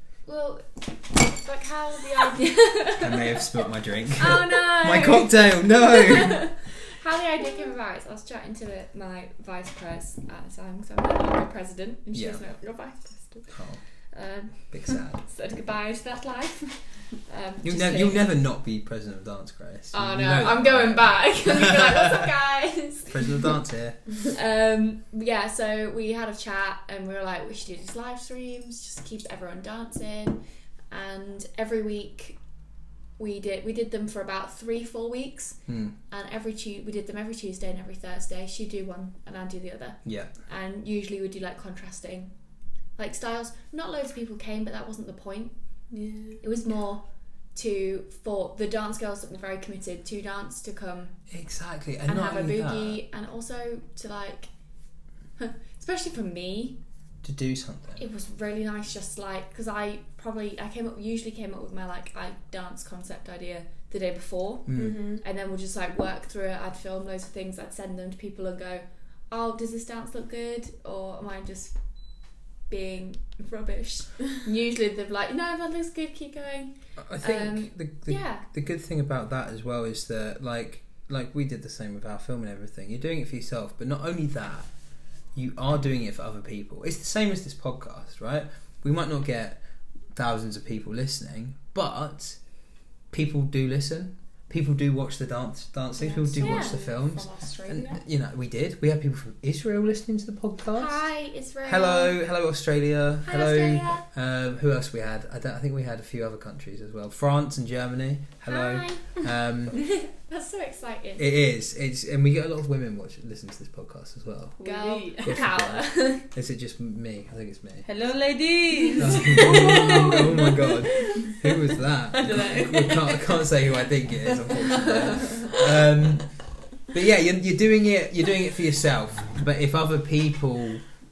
Well, like how the idea. I may have spilt my drink. oh no! my cocktail, no. How the idea came about is I was chatting to the, my vice pres at the time, so I'm my president, and she was Yeah. like, "You're vice president." oh, Um, big sad. said goodbye to that life. Um, You'll just never kidding. you'll never not be president of dance, Grace. Oh You no, know that, I'm going right? back. I'm gonna be like, what's up, guys? President of dance here. Um, yeah, so we had a chat and we were like, we should do these live streams, just keep everyone dancing. And every week we did we did them for about three, four weeks. Hmm, And every tu- we did them every Tuesday and every Thursday. She'd do one and I'd do the other. yeah, And usually we'd do like contrasting like styles. Not loads of people came, but that wasn't the point. Yeah. It was more to for the dance girls that were very committed to dance to come Exactly, and, and not have a only boogie and also to like especially for me that, to do something. it was really nice just like because i probably i came up usually came up with my like i dance concept idea the day before Mm. Mm-hmm. and then we'll just like work through it i'd film loads of things i'd send them to people and go oh does this dance look good or am i just being rubbish usually they're like no that looks good keep going I think Um, the, the yeah the good thing about that as well is that like like we did the same with our film and everything you're doing it for yourself but not only that you are doing it for other people it's the same as this podcast right we might not get thousands of people listening but people do listen people do watch the dance dancing people do watch Yeah. the films From and uh, Australia. you know we did we had people from israel listening to the podcast hi israel hello hello australia Hi, hello Australia. Um, who else we had I, don't, I think we had a few other countries as well france and germany hello Hi. um, That's so exciting. it is. It's and we get a lot of women watch listen to this podcast as well. Girl We- Yes, power. Is it just me? I think it's me. Hello, ladies. oh, my god, who was that? I don't know. We can't, I can't say who I think it is, unfortunately. Um, but yeah, you're, you're doing it. You're doing it for yourself. But if other people